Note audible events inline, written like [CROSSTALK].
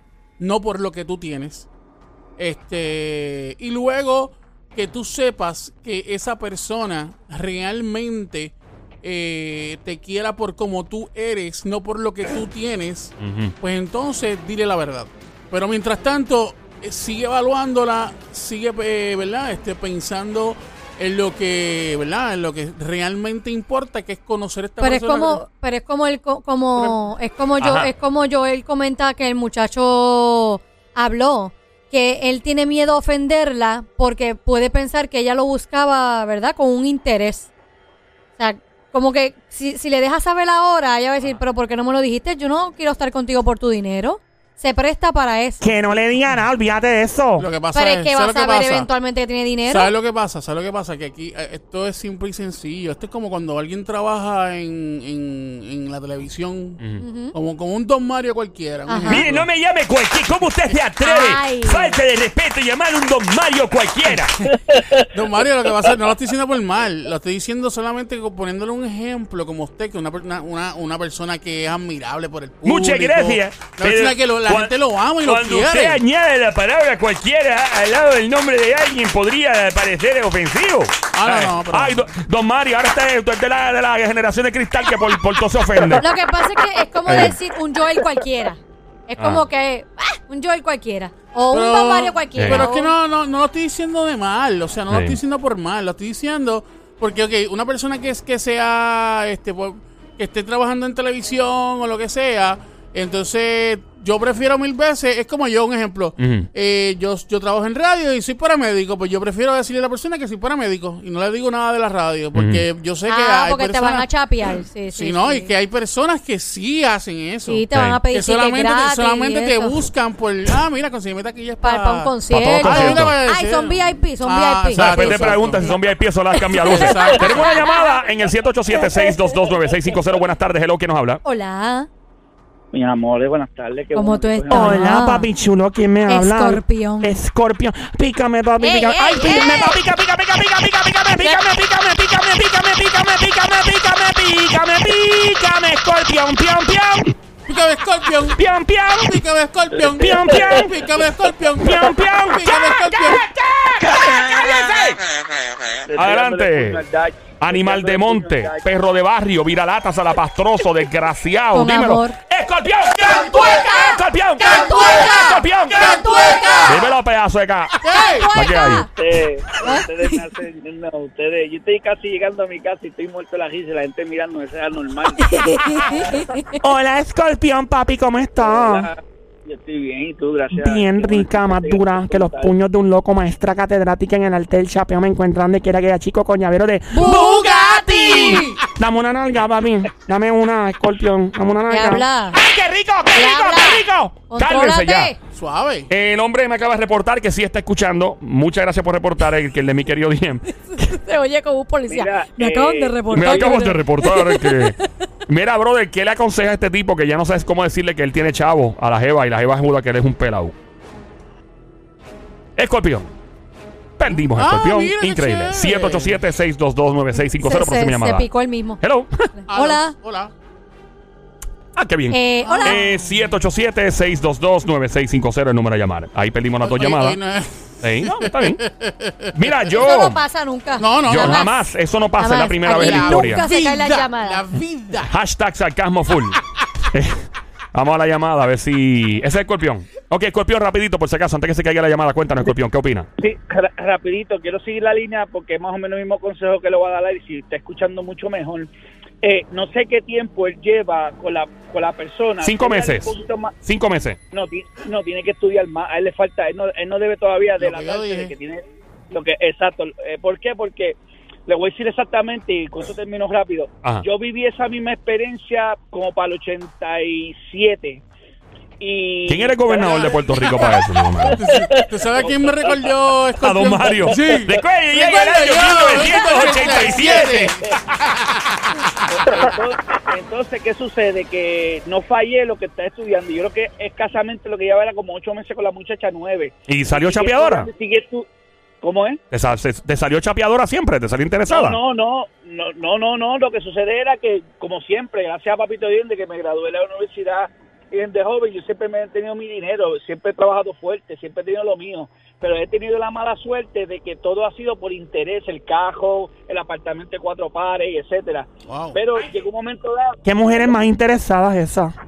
no por lo que tú tienes, este, y luego que tú sepas que esa persona realmente eh, te quiera por como tú eres, no por lo que tú tienes, pues entonces dile la verdad. Pero mientras tanto, sigue evaluándola, sigue, eh, ¿verdad? Este, pensando en lo que, ¿verdad? En lo que realmente importa, que es conocer a esta Pero es persona. como, pero es como el, co- como, es como yo, Ajá. es como yo, él comenta que el muchacho habló, que él tiene miedo a ofenderla porque puede pensar que ella lo buscaba, ¿verdad? Con un interés. O sea, como que si, si le dejas saber ahora, ella va a decir, pero ¿por qué no me lo dijiste? Yo no quiero estar contigo por tu dinero. Se presta para eso. Que no le diga nada, olvídate de eso. Lo que pasa Pero es, es que va ¿sabes a lo que saber pasa? eventualmente que tiene dinero. ¿Sabes lo que pasa? ¿Sabes lo que pasa? Que aquí eh, esto es simple y sencillo. Esto es como cuando alguien trabaja en, en, en la televisión, como, como un Don Mario cualquiera. un Ajá. ejemplo. Mire, no me llame cualquier. ¿Cómo usted se atreve? Ay. Falta de respeto llamar a un don Mario cualquiera. [LAUGHS] Don Mario, lo que pasa no lo estoy diciendo por mal, lo estoy diciendo solamente co- poniéndole un ejemplo como usted, que una, per- una, una, una persona que es admirable por el público. Muchas gracias. Una persona que lo- la Cuan- gente lo ama y lo Cuando quiere. usted añade la palabra cualquiera al lado del nombre de alguien, podría parecer ofensivo. Ah, no, no, pero- Ay, do- don Mario, ahora usted, usted es de la, de la generación de cristal que por, por todo se ofende. Lo que pasa es que es como Eh. decir un Joel cualquiera. Es como Ah. que ah, un Joel cualquiera. O un Don Mario cualquiera. Pero es que no, no, no lo estoy diciendo de mal, o sea, no lo estoy diciendo por mal, lo estoy diciendo porque, ok, una persona que es que sea, este, pues, que esté trabajando en televisión o lo que sea, entonces yo prefiero mil veces, es como yo, un ejemplo, Ujú. eh, yo, yo trabajo en radio y soy paramédico, pues yo prefiero decirle a la persona que soy paramédico y no le digo nada de la radio, porque yo sé que Ah, hay porque te personas... van a chapear. Sí, sí. Sí, no, sí. y que hay personas que sí hacen eso. Sí, te van a pedir que solamente, te, gratis solamente y te buscan por, ah, mira, consígueme taquillas Para, para, un concierto. todo concierto. Ah, Ay, son VIP, son Ah, VIP. O sea, después te preguntas si son VIP, eso las cambia luces. Exacto. Tenemos una llamada en el 787-622-9650. Buenas tardes, hello, ¿quién nos habla? Hola. Mi amor, buenas tardes. qué ¿Cómo tú estás? Hola, papi chulo, ¿quién me habla? Escorpión. Escorpión. Pícame, papi, pícame. ey, Ay, pícame, papi, pica, pica, pica, pica, pica, pícame, pícame, pícame, pícame, pícame, pícame, pícame, pícame, pícame, pícame, escorpión, pion, pion, Pícame Scorpion. pion, pion. Pícame Scorpion. Pion, pion. Pícame Scorpion. Pion, pion. Pícame Scorpion. Adelante. Animal de monte, perro de barrio, viralatas, alapastroso, desgraciado. Con Dímelo. amor. ¡Escorpión! ¡Escorpión! ¡Escorpión! Dímelo, pedazo de ca. ¿Para qué hay? Ustedes, ustedes me hacen, no, ustedes, yo estoy casi llegando a mi casa y estoy muerto de la risa y la gente mirando, eso es anormal. [LAUGHS] Hola, escorpión, papi, ¿cómo estás? Yo estoy bien, y tú, gracias. Bien rica, más dura que los puños de un loco, maestra catedrática en el arte del chapeo. Me encuentran donde quiera que haya chico con llavero de ¡Bugatti! Dame una nalga, papi. Dame una, escorpión. Dame una ¿Qué nalga. habla? ¡Ay, qué rico, qué ¿Qué rico, qué rico! Cálmense ya. Suave. El hombre me acaba de reportar que sí está escuchando. Muchas gracias por reportar el, que el de mi querido Diem. [LAUGHS] Se oye como un policía. Mira, Me eh, acaban de reportar. Me acabas que- de reportar [LAUGHS] que. Mira, brother, ¿qué le aconseja a este tipo que ya no sabes cómo decirle que él tiene chavo a la Jeva y la Jeva es muda que él es un pelado? Escorpión. Perdimos, Ah, Escorpión. Increíble. chévere. 787-622-9650. se, se, se llamada. picó el mismo. Hello. Hola. Hola. Ah, qué bien. Eh, hola. Eh, 787-622-9650 el número a llamar. Ahí perdimos las dos llamadas. hoy no es- Sí, no, está bien. Mira, yo. Eso no pasa nunca. No, no, yo jamás. jamás. Eso no pasa, es la primera Aquí vez en la nunca historia. se cae la Vida, llamada. La vida. Hashtag sarcasmo full. [LAUGHS] Eh, Vamos a la llamada a ver si. Ese es Escorpión. Ok, Escorpión, rapidito, por si acaso, antes que se caiga la llamada, cuéntanos, Escorpión, ¿qué opina? Sí, ra- rapidito, quiero seguir la línea porque es más o menos el mismo consejo que le voy a dar y si está escuchando mucho mejor. Eh, no sé qué tiempo él lleva con la, con la persona. Cinco meses. Cinco meses. no, ti- no, tiene que estudiar más. A él le falta, él no, él no debe todavía Lo que yo delatarse dije. de que tiene lo que, exacto. Eh, ¿Por qué? Porque le voy a decir exactamente, y con eso termino rápido. Ajá. Yo viví esa misma experiencia como para el 87. Y ¿Quién era el gobernador de Puerto Rico para eso? No? [LAUGHS] ¿Tú sabes quién me recordó A Escorpión? don Mario. Sí. Recuerde, llega el año yo, 1987. Entonces, entonces, ¿qué sucede? Que no fallé lo que está estudiando. Yo creo que escasamente lo que lleva era como ocho meses con la muchacha nueve. ¿Y salió chapeadora? ¿Cómo es? ¿Te, salió chapeadora siempre? ¿Te salió interesada? No, no, no, no, no, no. Lo que sucede era que, como siempre, gracias a Papito Dios, de que me gradué de la universidad de joven, yo siempre me he tenido mi dinero, siempre he trabajado fuerte, siempre he tenido lo mío, pero he tenido la mala suerte de que todo ha sido por interés, el cajo, el apartamento de cuatro pares, y etcétera. Wow. Pero llegó un momento dado ¿Qué mujeres más interesadas esas?